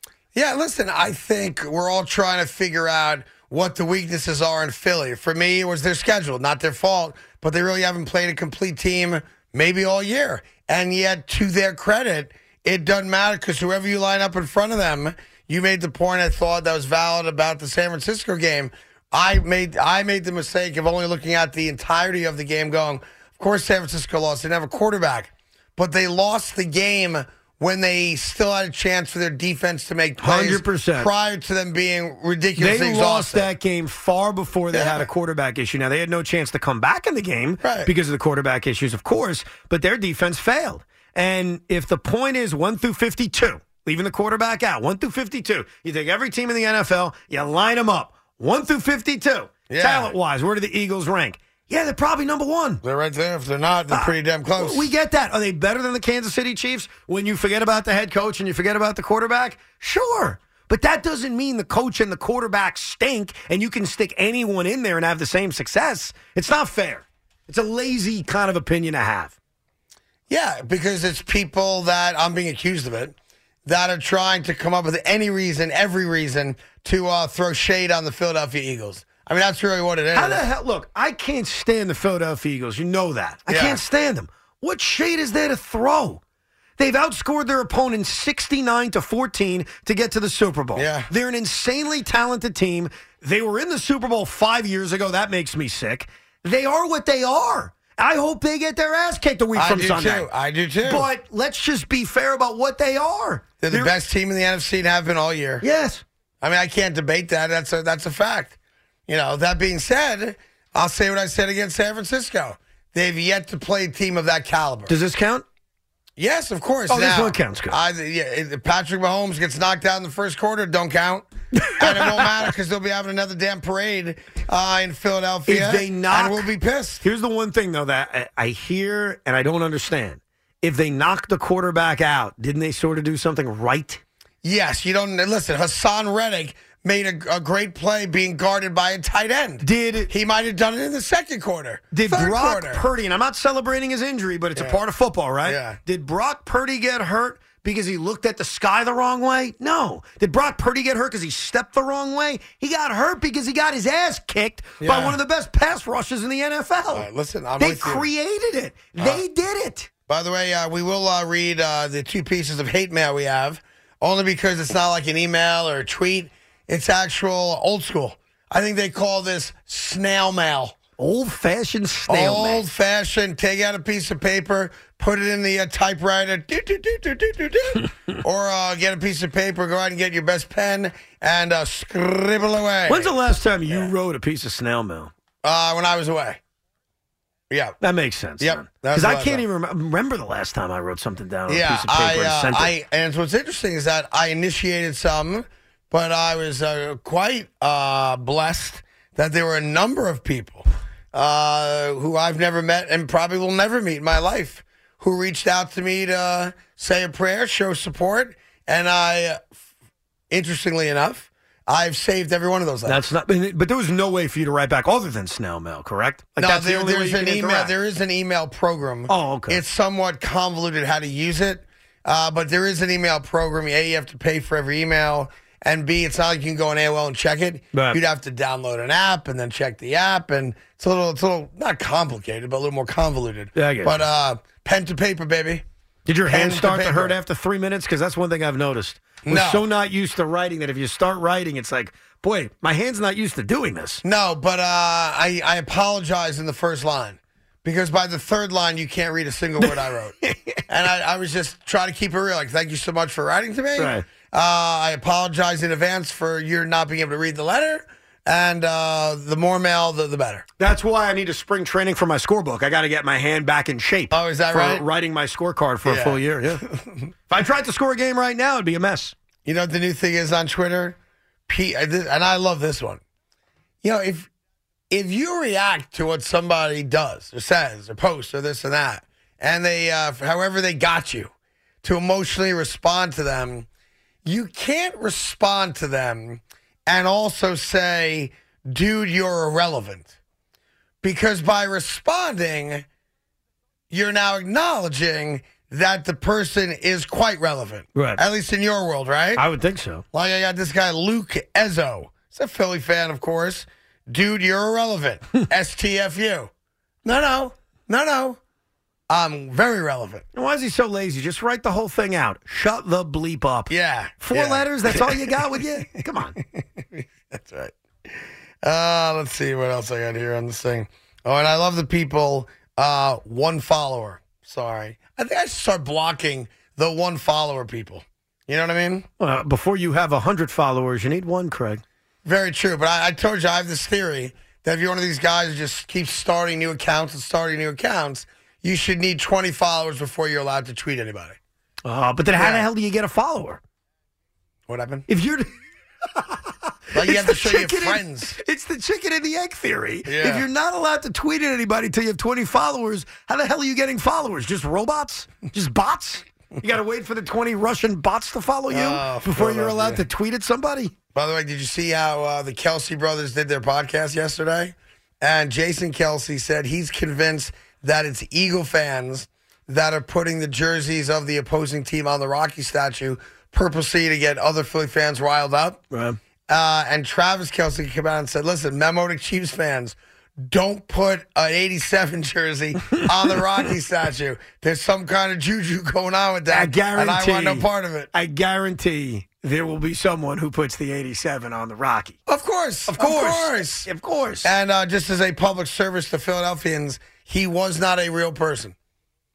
Yeah, listen, I think we're all trying to figure out what the weaknesses are in Philly. For me, it was their schedule, not their fault, but they really haven't played a complete team maybe all year. And yet, to their credit, it doesn't matter because whoever you line up in front of them, you made the point I thought that was valid about the San Francisco game. I made I made the mistake of only looking at the entirety of the game, going, of course San Francisco lost. They didn't have a quarterback, but they lost the game when they still had a chance for their defense to make plays 100%. prior to them being ridiculously They lost exhausted. that game far before they Yeah. had a quarterback issue. Now, they had no chance to come back in the game Right. because of the quarterback issues, of course, but their defense failed. And if the point is 1 through 52, leaving the quarterback out, 1 through 52, you take every team in the NFL, you line them up, 1 through 52, Yeah. talent wise, where do the Eagles rank? Yeah, they're probably number one. They're right there. If they're not, they're pretty damn close. Ah, We get that. Are they better than the Kansas City Chiefs when you forget about the head coach and you forget about the quarterback? Sure. But that doesn't mean the coach and the quarterback stink and you can stick anyone in there and have the same success. It's not fair. It's a lazy kind of opinion to have. Yeah, because it's people that I'm being accused of it that are trying to come up with any reason, every reason to uh, throw shade on the Philadelphia Eagles. I mean, that's really what it is. How the hell? Look, I can't stand the Philadelphia Eagles. You know that. I Yeah. can't stand them. What shade is there to throw? They've outscored their opponent 69 to 14 to get to the Super Bowl. Yeah. They're an insanely talented team. They were in the Super Bowl five years ago. That makes me sick. They are what they are. I hope they get their ass kicked a week I from do Sunday. too. I do too. But let's just be fair about what they are. They're the best team in the NFC and have been all year. Yes. I mean, I can't debate that. That's a that's a fact. You know. That being said, I'll say what I said against San Francisco. They've yet to play a team of that caliber. Does this count? yes, of course. Oh, this now, one counts, good. I, yeah, if Patrick Mahomes gets knocked out in the first quarter. Don't count. and it won't matter because they'll be having another damn parade uh, in Philadelphia. If they knock- and we'll be pissed. Here's the one thing though that I, I hear and I don't understand. If they knocked the quarterback out, didn't they sort of do something right? Yes, you don't listen. Hassan Reddick made a, a great play being guarded by a tight end. Did he might have done it in the second quarter? Did third Brock quarter. Purdy, and I'm not celebrating his injury, but it's Yeah. a part of football, right? Yeah. Did Brock Purdy get hurt because he looked at the sky the wrong way? No. Did Brock Purdy get hurt because he stepped the wrong way? He got hurt because he got his ass kicked by Yeah. one of the best pass rushes in the NFL. All right, listen, I'm they with you. created it. They did it. By the way, uh, we will uh, read uh, the two pieces of hate mail we have, only because it's not like an email or a tweet. It's actual old school. I think they call this snail mail. Old fashioned snail old mail. fashioned. Take out a piece of paper, put it in the uh, typewriter, do, do, do, do, do, do, do. or uh, get a piece of paper, go out and get your best pen and uh, scribble away. When's the last time you wrote a piece of snail mail? uh, when I was away. Yeah. That makes sense. Yep, that's Because the I last can't time. even remem- remember the last time I wrote something down on a yeah, piece of paper I, uh, and sent it. I, and what's interesting is that I initiated some, but I was uh, quite uh, blessed that there were a number of people uh, who I've never met and probably will never meet in my life who reached out to me to say a prayer, show support, and I, interestingly enough, I've saved every one of those. letters. That's not, but there was no way for you to write back other than snail mail, correct? no, that's there- only way there's you an can email. interact. There is an email program. Oh, okay. It's somewhat convoluted how to use it, uh, but there is an email program. A, you have to pay for every email, and B, it's not like you can go on AOL and check it. Right. You'd have to download an app and then check the app, and it's a little, it's a little not complicated, but a little more convoluted. Yeah, I get But you. uh, pen to paper, baby. Did your pen hand to start to paper. hurt after three minutes? Because that's one thing I've noticed. We're No. so not used to writing that if you start writing, it's like, boy, my hand's not used to doing this. No, but uh, I, I apologize in the first line because by the third line, you can't read a single word I wrote. and I, I was just trying to keep it real. Like, thank you so much for writing to me. Right. Uh, I apologize in advance for your not being able to read the letter. And uh, the more mail, the, the better. That's why I need a spring training for my scorebook. I got to get my hand back in shape. Oh, is that for right? Writing my scorecard for Yeah. a full year. Yeah. if I tried to score a game right now, it'd be a mess. You know what the new thing is on Twitter? P, uh, and I love this one. You know, if if you react to what somebody does or says or posts or this and that, and they, uh, however they got you, to emotionally respond to them, you can't respond to them and also say, dude, you're irrelevant. Because by responding, you're now acknowledging that the person is quite relevant. Right. At least in your world, right? I would think so. Like I got this guy Luke Ezzo. He's a Philly fan, of course. Dude, you're irrelevant. STFU. No, no, no, no. I'm very relevant. And Why is he so lazy? Just write the whole thing out. Shut the bleep up. Yeah, Four yeah. letters. That's all you got with you. Come on. That's right. Uh, let's see what else I got here on this thing. Oh, and I love the people. Uh, one follower. Sorry, I think I should start blocking the one follower people. You know what I mean? Uh, before you have hundred followers, you need one, Craig. Very true. But I, I told you I have this theory that if you're one of these guys who just keeps starting new accounts and starting new accounts, you should need 20 followers before you're allowed to tweet anybody. Uh, but then how the Yeah. hell do you get a follower? What happened? If you're Like you It's have to the show your chicken and- friends. it's the chicken and the egg theory. Yeah. If you're not allowed to tweet at anybody till you have 20 followers, how the hell are you getting followers? Just robots? Just bots? You got to wait for the 20 Russian bots to follow you Oh, before you're Philadelphia. allowed to tweet at somebody? By the way, did you see how uh, the Kelsey brothers did their podcast yesterday? And Jason Kelsey said he's convinced that it's Eagle fans that are putting the jerseys of the opposing team on the Rocky statue purposely to get other Philly fans riled up. Right. Uh, and Travis Kelsey came out and said, listen, memo to Chiefs fans, don't put an 87 jersey on the Rocky statue. There's some kind of juju going on with that. I guarantee. And I want no part of it. I guarantee there will be someone who puts the 87 on the Rocky. Of course. Of Of course. Of course. And uh, just as a public service to Philadelphians, he was not a real person.